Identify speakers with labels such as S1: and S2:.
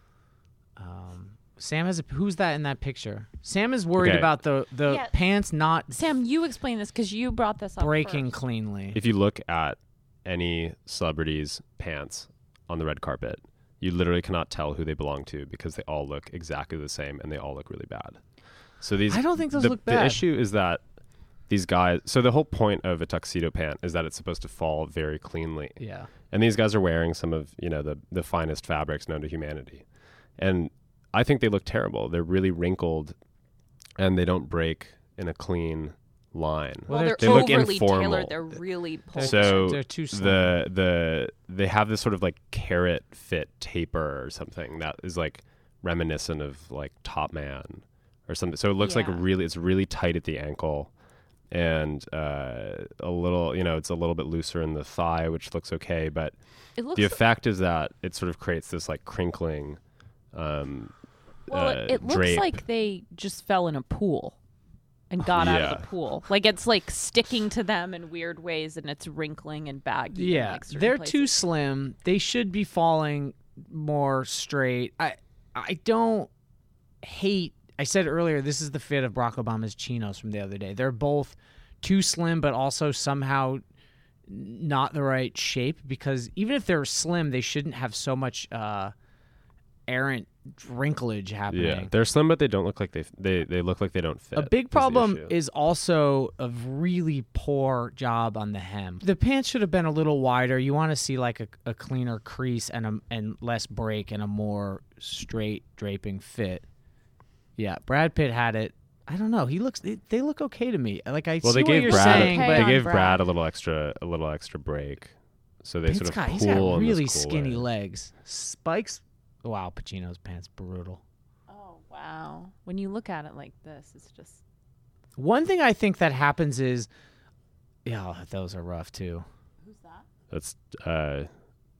S1: Um, Sam has a, who's that in that picture? Sam is worried
S2: Okay.
S1: about the the
S3: Yeah.
S1: pants not
S3: Sam, you explain this because you brought this up.
S1: breaking
S3: first.
S1: cleanly.
S2: If you look at any celebrity's pants on the red carpet, you literally cannot tell who they belong to because they all look exactly the same and they all look really bad. So these
S1: I don't think those
S2: the,
S1: look
S2: the
S1: bad.
S2: issue is that these guys so the whole point of a tuxedo pant is that it's supposed to fall very cleanly.
S1: yeah,
S2: and these guys are wearing some of you know the the finest fabrics known to humanity and i think they look terrible they're really wrinkled and they don't break in a clean line
S3: Well,
S1: Well,
S3: they're,
S1: they're
S2: too- They look
S3: overly
S2: informal.
S3: tailored. They're really pulled.
S2: so
S1: they're too slim.
S2: the the they have this sort of like carrot fit taper or something that is like reminiscent of like top man or something so it looks like
S3: Yeah.
S2: really it's really tight at the ankle and uh, a little you know it's a little bit looser in the thigh which looks okay but
S3: it looks
S2: the effect is that it sort of creates this like crinkling um
S3: well. it,
S2: uh,
S3: it looks
S2: drape.
S3: like they just fell in a pool and got out of
S2: Yeah.
S3: the pool. Like it's like sticking to them in weird ways, and it's wrinkling and baggy. in,
S1: yeah,
S3: like, certain
S1: they're
S3: places.
S1: too slim. They should be falling more straight. I I don't hate. I said earlier this is the fit of Barack Obama's chinos from the other day. They're both too slim, but also somehow not the right shape because even if they're slim, they shouldn't have so much uh, errant wrinklage happening.
S2: yeah they're slim but they don't look like they f- they they look like they don't fit
S1: A
S2: is
S1: big
S2: the
S1: problem
S2: issue.
S1: is also a really poor job on the hem. The pants should have been a little wider. You want to see like a, a cleaner crease and a, and less break and a more straight draping fit. Yeah, Brad Pitt had it. I don't know. He looks. They, they look okay to me. Like I
S2: well
S1: see
S2: they
S1: what
S2: gave
S1: you're
S2: brad
S1: saying,
S3: Okay
S1: but
S2: they
S3: on
S2: gave
S3: Brad.
S2: brad. a little extra a little extra break so they
S1: Pitt's
S2: sort of
S1: got,
S2: cool
S1: he's got
S2: in this
S1: really
S2: cool
S1: skinny
S2: way.
S1: legs. Spikes. Wow, Pacino's pants brutal.
S3: Oh wow! When you look at it like this, it's just
S1: One thing I think that happens is, yeah, those are rough too.
S3: who's that?
S2: that's uh